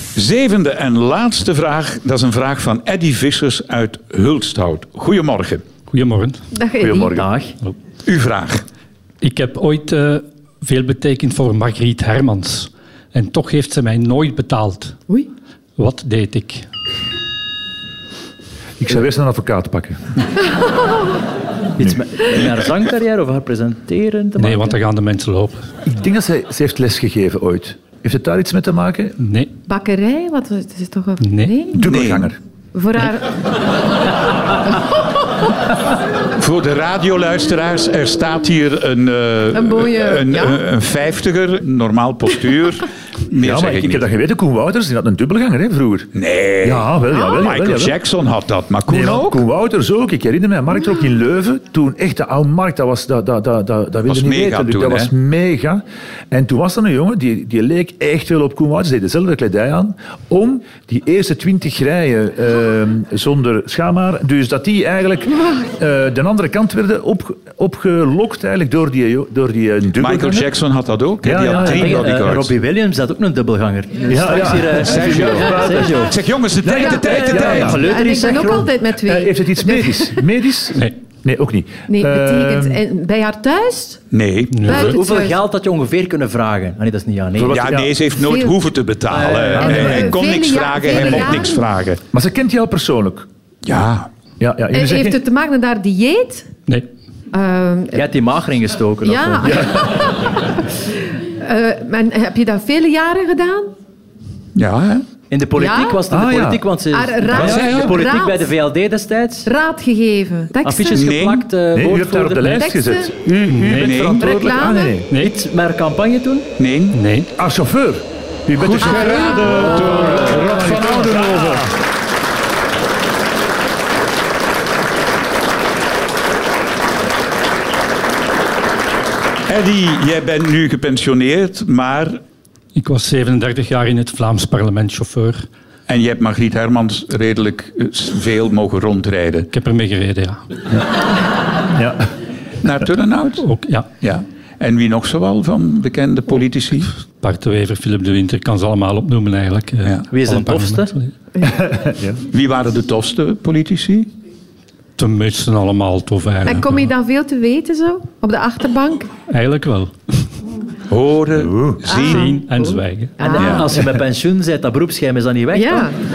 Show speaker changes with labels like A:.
A: Zevende en laatste vraag. Dat is een vraag van Eddy Vissers uit Hulsthout. Goedemorgen.
B: Goedemorgen.
C: Dag, Eddy.
D: Goedemorgen.
E: Dag.
A: Uw vraag.
B: Ik heb ooit eh, veel betekend voor Margriet Hermans. En toch heeft ze mij nooit betaald.
C: Oei.
B: Wat deed ik?
D: Ik zou eerst een advocaat pakken.
E: Iets met met haar zangcarrière of haar presenteren te
B: Nee,
E: maken?
B: want dan gaan de mensen lopen.
D: Ik denk dat zij, ze heeft lesgegeven ooit. Heeft het daar iets mee te maken?
B: Nee,
C: Bakkerij, wat het is toch een...
B: Nee.
D: Dubbelganger.
C: Voor haar...
A: Voor de radioluisteraars, er staat hier een, eh,
C: Een mooie,
A: een,
C: ja.
A: een- een vijftiger, normaal postuur. Meer
D: Ja,
A: zeg
D: maar
A: ik,
D: ik, heb
A: niet.
D: dat geweten. Koen Wouters die had een dubbelganger hè, vroeger.
A: Nee. Ah,
D: Ja, wel, ja, wel.
A: Oh, Michael Jackson had dat, maar Koen
D: Nee, want
A: ook.
D: Koen Wouters ook. Ik herinner mij, Markt ook in Leuven. Toen echt de oude markt, dat was, dat, dat, dat, dat, dat wil
A: Was
D: je niet
A: mega
D: weten. Luc.
A: toen,
D: dat
A: hè?
D: was mega. En toen was er een jongen, die, die leek echt veel op Koen Wouters. Die deed dezelfde kledij aan. Om die eerste twintig rijen ehm, zonder schaamhaar. Dus dat die eigenlijk eh, de andere kant werden op, opgelokt eigenlijk door die, jo- door die eh, dubbelganger.
A: Michael Jackson had dat ook. hè.
D: Ja,
A: Die
D: ja,
A: had
D: ja,
A: drie
E: Hey, eh,
A: bodyguards.
E: Robbie Williams had ook een dubbelganger.
D: ja.
E: Straks hier, eh,
A: Sergio.
E: Ja, Sergio.
A: Zeg jongens, de tijd, de tijd, de
D: ja,
A: tijd.
D: ja.
E: Geleuter
C: En
E: is
C: ik ben ook
E: synchroon.
C: altijd met
D: Eh,
C: twee.
D: heeft het iets medisch? medisch?
B: nee.
D: Nee, ook niet.
C: Nee, betekent...
D: Ehm,
C: En bij haar thuis?
A: Nee.
C: Buiten het
E: Hoeveel
C: huis.
E: geld had je ongeveer kunnen vragen? Ah, nee, dat is niet ja. Nee.
A: Ja, nee, ze heeft nooit
C: Veel.
A: hoeven te betalen.
E: Eh,
A: Hij-
C: en, eh,
A: hij kon
C: vele
A: niks
C: ja-
A: vragen,
C: vele
A: hij mocht
C: jaren-
A: niks vragen.
D: maar ze kent jou persoonlijk.
A: Ja,
D: Ja, ja, jullie
C: Eh,
D: zeggen-
C: Heeft het te maken met haar dieet?
B: nee.
C: Ehm,
E: Jij hebt die mager ingestoken. of
C: ja.
E: wat?
C: Eh, en heb je dat vele jaren gedaan?
A: ja hè?
E: In de politiek
C: Ja?
E: was het in de
D: Ah, ja.
E: politiek, want ze
C: Ah, raad.
E: was in
A: Ja, ja.
E: de politiek
C: Raad.
E: bij de VLD destijds.
C: Raad gegeven, teksten,
E: Affiches
A: Nee.
E: geplakt, eh
D: Nee, u hebt daar op de
E: woordvoerder.
D: lijst
C: Teksten?
D: gezet. U, u bent
A: nee.
D: verantwoordelijk.
C: Reclame?
D: Ah, nee, nee.
B: Nee.
E: Iets met haar campagne toen.
A: Nee.
B: Nee.
D: Ah, chauffeur. U bent de chauffeur door Rod van Oudenhoven.
A: Eddy, jij bent nu gepensioneerd, maar...
B: Ik was 37 jaar in het Vlaams parlement chauffeur.
A: En je hebt Margriet Hermans redelijk eh, s- veel mogen rondrijden.
B: Ik heb ermee gereden, ja.
D: Ja.
A: Naar Turnhout?
B: Ook, ja.
A: Ja. En wie nog zoal van bekende politici?
B: Bart de Wever, Philip de Winter, ik kan ze allemaal opnoemen eigenlijk. eh,
A: Ja.
E: Wie is
B: al
E: de
B: een paar
E: tofste?
B: momenten geleden.
A: Wie waren de tofste politici?
B: Tenminste allemaal tof
F: ah,
C: En
B: eigenlijk.
C: kom je dan veel te weten zo, op de achterbank?
B: Eigenlijk wel.
A: horen,
D: Ah.
A: zien.
B: zien en zwijgen.
E: En als je met pensioen bent, dat beroepsgeheim is dan niet weg.
C: Ah, Ja,